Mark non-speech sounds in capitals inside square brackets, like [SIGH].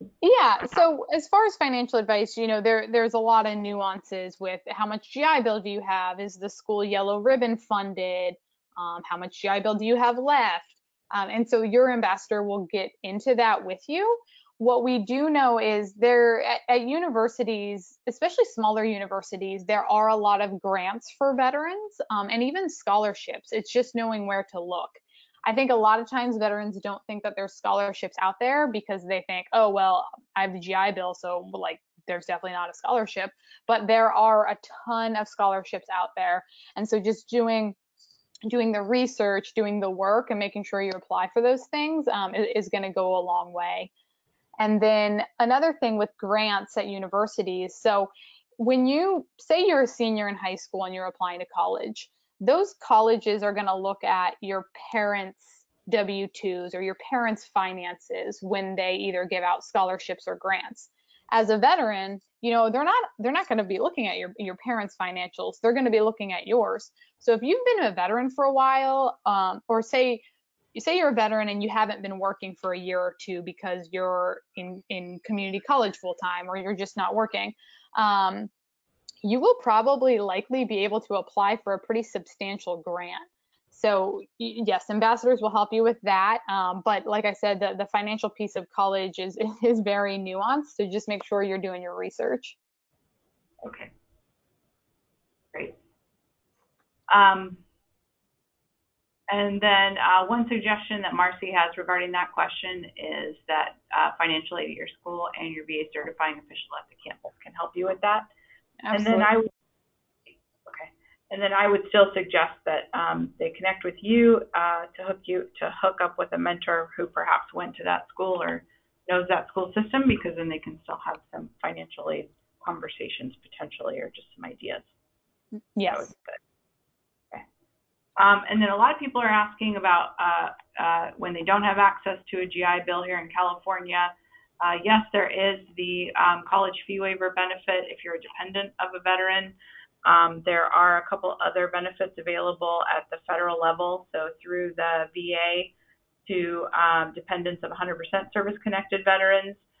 Yeah. So as far as financial advice, you know, there there's a lot of nuances with how much GI Bill do you have? Is the school yellow ribbon funded? Um, how much GI Bill do you have left? Um, and so your ambassador will get into that with you. What we do know is there at, at universities, especially smaller universities, there are a lot of grants for veterans um, and even scholarships. It's just knowing where to look. I think a lot of times veterans don't think that there's scholarships out there because they think, oh, well, I have the GI Bill, so like there's definitely not a scholarship. But there are a ton of scholarships out there. And so just doing doing the research, doing the work, and making sure you apply for those things um, is, going to go a long way. And then another thing with grants at universities. So when you say you're a senior in high school and you're applying to college, those colleges are going to look at your parents' W 2s or your parents' finances when they either give out scholarships or grants. As a veteran, you know they're not they're not going to be looking at your your parents' financials. They're going to be looking at yours. So if you've been a veteran for a while, um, or say you say you're a veteran and you haven't been working for a year or two because you're in in community college full time or you're just not working, um, you will probably likely be able to apply for a pretty substantial grant. So yes, ambassadors will help you with that. Um, but like I said, the, the financial piece of college is [LAUGHS] is very nuanced. So just make sure you're doing your research. Okay. Great. Um, and then uh, one suggestion that Marcy has regarding that question is that uh, financial aid at your school and your VA certifying official at the campus can help you with that. Absolutely. And then I would. And then I would still suggest that um, they connect with you uh, to hook you to hook up with a mentor who perhaps went to that school or knows that school system because then they can still have some financial aid conversations potentially or just some ideas. That would yes. be good. Okay. Um, and then a lot of people are asking about uh, uh, when they don't have access to a GI Bill here in California. Uh, yes, there is the um, college fee waiver benefit if you're a dependent of a veteran. Um, there are a couple other benefits available at the federal level, so through the VA to um, dependents of 100% service connected veterans.